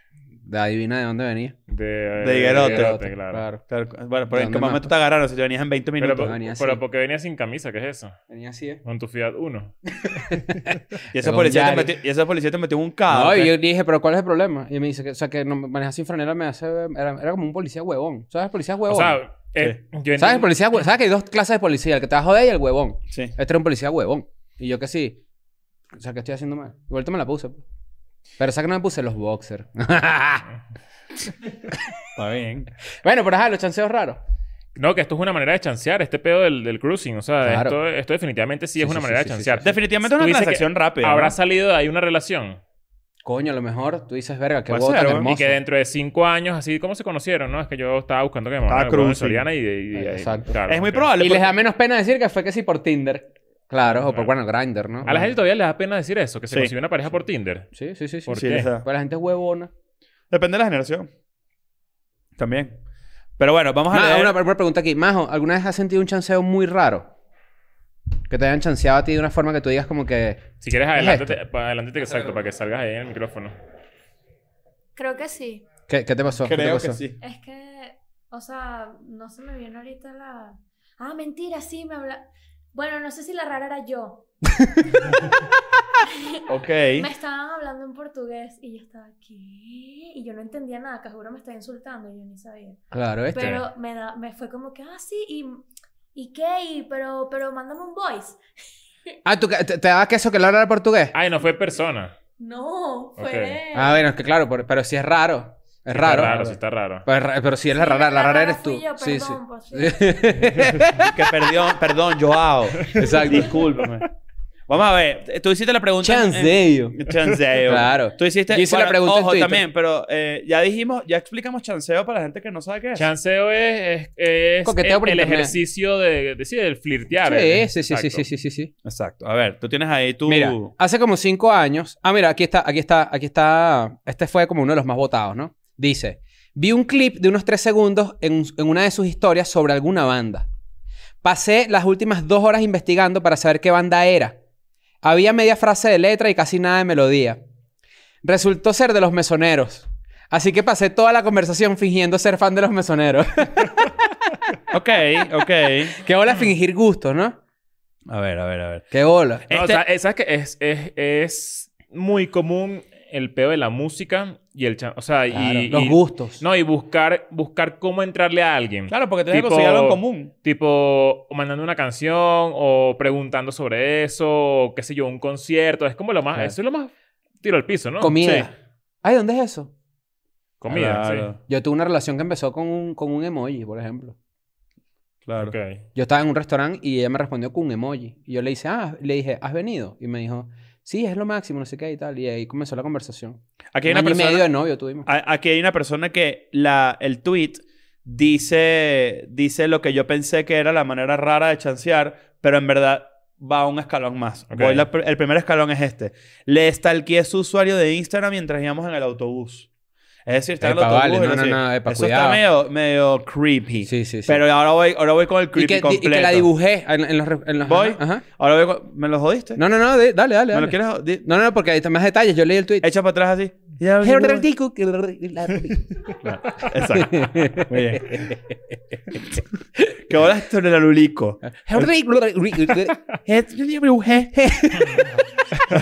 De adivina de dónde venía. De, De higuerote. higuerote, claro. Claro, bueno, pero en ¿Dónde qué más? momento te agarraron si te venías en 20 Pero, minutos. por- venía así. pero porque venía sin camisa, ¿qué es eso? Venía así, ¿eh? Con tu Fiat 1. y, ese Con policía te Yari. metió, y ese policía te metió un Ah, cabo. no, y yo dije, ¿pero cuál es el problema? Y me dice que, o sea, que no, manejar sin franela me hace... Era, era como un policía huevón. ¿Sabes? Policía O huevón. sea, eh, yo ¿Sabes? entiendo- Policía hue- ¿Sabes que hay dos clases de policía? El que te va a joder y el huevón. Sí. Este era un policía huevón. Y yo que sí. O sea, que estoy haciendo mal. Igual me la puse. pues. Pero ¿sabes que no me puse los boxers? Está bien. bueno, pero ajá, los chanceos raros. No, que esto es una manera de chancear, este pedo del, del cruising. O sea, esto, Claro. esto definitivamente sí, Sí, es una sí, manera sí, de sí, sí, chancear. sí, Definitivamente Tú es una dices que transacción rápida. Habrá ¿no? salido de ahí una relación. Coño, a lo mejor tú dices, verga, qué Puede huevo ser, tan ¿no? Y hermoso. Y que dentro de cinco años, así como se conocieron, ¿no? Es que yo estaba buscando que me Estaba mandara el huevo de cruising. Soriana y, y- y- Exacto. claro, Es muy ok. probable. Y les porque- da menos pena decir que fue que sí por Tinder. Claro, o por, bueno, Grindr, ¿no? A la gente todavía le da pena decir eso, que se Sí. consiguió una pareja por Tinder. Sí, sí, sí. sí. ¿Por Sí, qué? les da. Pues la gente es huevona. Depende de la generación. También. Pero bueno, vamos a Ma- leer. una, una pregunta aquí. Majo, ¿alguna vez has sentido un chanceo muy raro? Que te hayan chanceado a ti de una forma que tú digas como que... Si quieres, adelántate, esto? pa- adelántate que exacto, para que salgas ahí en el micrófono. Creo que sí. ¿Qué, qué te pasó? ¿Qué te Creo que pasó? sí. Es que, o sea, no se me viene ahorita la... Ah, mentira, sí, me habla... Bueno, no sé si la rara era yo. Me Ok. estaban hablando en portugués y yo estaba, ¿qué? Y yo no entendía nada, que juro me estaba insultando y yo ni sabía. Claro, ¿viste? Pero me, da- me fue como que, ah, sí, y, ¿y qué? Y, pero, pero mándame un voice. Ah, ¿tú, que- te, te daba queso que lo hablara portugués? Ay, no fue persona. No, fue... Ok. Ah, bueno, es que claro, por- pero si es raro. Es Sí raro. Está raro, sí está raro. Pero, es ra- pero si es la Sí, rara, la rara eres fui tú. yo, sí, sí. perdón, pues, sí. que perdón, perdón, Joao. Exacto. Discúlpame. Vamos a ver. Eh, Tú hiciste la pregunta. en- Chanceo. Chanceo. Claro. Tú hiciste. Yo hice la pregunta en Ojo, Twitter. también, pero eh, ya dijimos, ya explicamos chanceo para la gente que no sabe qué es. Chanceo es, es- es Coqueteo por el, el internet. ejercicio de, de- sí, del flirtear. Sí, eh. sí, sí, sí, Exacto. sí, sí, sí, sí. Exacto. A ver, tú tienes ahí tu. Mira, hace como cinco años. Ah, mira, aquí está, aquí está, aquí está. Este fue como uno de los más votados, ¿no? Dice: Vi un clip de unos tres segundos en, un- en una de sus historias sobre alguna banda. Pasé las últimas dos horas investigando para saber qué banda era. Había media frase de letra y casi nada de melodía. Resultó ser de los mesoneros. Así que pasé toda la conversación fingiendo ser fan de los mesoneros. Ok, ok. qué bola fingir gustos, ¿no? A ver, a ver, a ver. Qué bola. No, o Este- sea, eh, ¿sabes qué? Es, es, es muy común el peo de la música y el chan- O sea, y- Claro, y. los gustos. No, y buscar, buscar cómo entrarle a alguien. Claro, porque tienes que Tipo- conseguir algo en común. Tipo, o mandando una canción o preguntando sobre eso, o qué sé yo, un concierto. Es como lo más. Claro. Eso es lo más tiro al piso, ¿no? Comida. Sí. Ay, ¿dónde es eso? Comida, Claro, Yo tuve una relación que empezó con un, con un emoji, por ejemplo. sí. claro. Ok. Yo estaba en un restaurante y ella me respondió con un emoji. Y yo le hice, ah, le dije, ¿has venido? Y me dijo, sí, es lo máximo, no sé qué y tal. Y ahí comenzó la conversación. Aquí hay Un una año y medio persona. Ah, de novio tuvimos. a- Aquí hay una persona que la, el tweet dice, dice lo que yo pensé que era la manera rara de chancear, pero en verdad va un escalón más. Ok. Voy la pr- el primer escalón es este. Le stalkeé su usuario de Instagram mientras íbamos en el autobús. Es decir, está en el Epa, autobús. vale, y no, lo no, sigue. no, epa, Eso cuidado. está medio, medio creepy. Sí, sí, sí. Pero ahora voy, ahora voy con el y creepy que, di- y completo. que la dibujé en, en los... re- en los- Voy. ajá, ajá. Ahora voy con- ¿Me lo jodiste? No, no, no. de- dale, dale, ¿Me dale. lo quieres? di- No, no, no, porque ahí está más detalles. Yo leí el tweet. Echa para atrás así. Ya- Exacto. Muy bien. ¿Qué horas sobre el lulico? Eh,